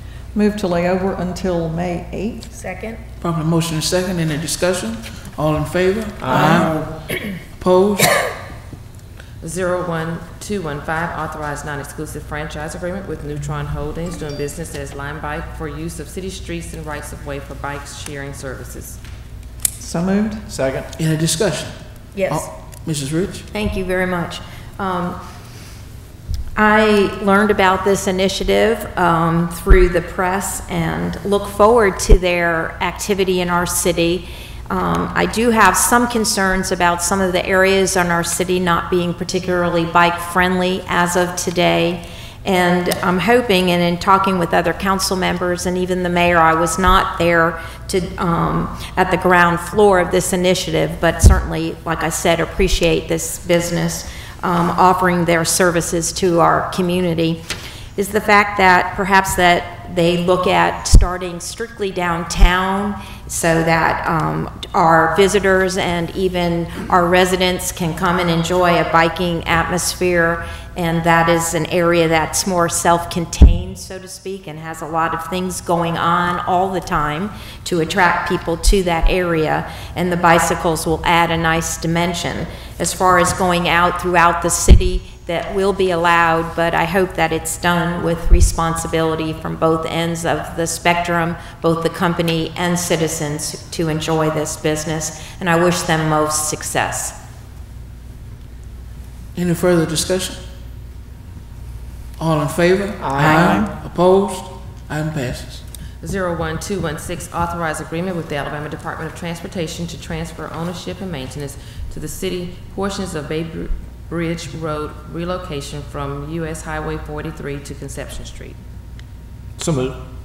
Move to lay over until May 8th. Second. Properly motion and second, any discussion? All in favor? Aye. Opposed? 01215, authorized non-exclusive franchise agreement with Neutron Holdings doing business as Lime Bike for use of city streets and rights of way for bike sharing services. So moved. Second. Any discussion? Yes. All- Mrs. Rich? Thank you very much. Um, I learned about this initiative um, through the press and look forward to their activity in our city. Um, I do have some concerns about some of the areas in our city not being particularly bike-friendly as of today. And I'm hoping, and in talking with other council members and even the mayor, I was not there to, um, at the ground floor of this initiative, but certainly, like I said, appreciate this business, um, offering their services to our community, is the fact that perhaps that they look at starting strictly downtown so that, um, our visitors and even our residents can come and enjoy a biking atmosphere and that is an area that's more self-contained, so to speak, and has a lot of things going on all the time to attract people to that area, and the bicycles will add a nice dimension. As far as going out throughout the city, that will be allowed, but I hope that it's done with responsibility from both ends of the spectrum, both the company and citizens to enjoy this business, and I wish them most success. Any further discussion? All in favor? Aye. Opposed? Item passes. 01216, authorized agreement with the Alabama Department of Transportation to transfer ownership and maintenance to the city portions of Bay Br- Bridge Road relocation from US Highway 43 to Conception Street. So moved.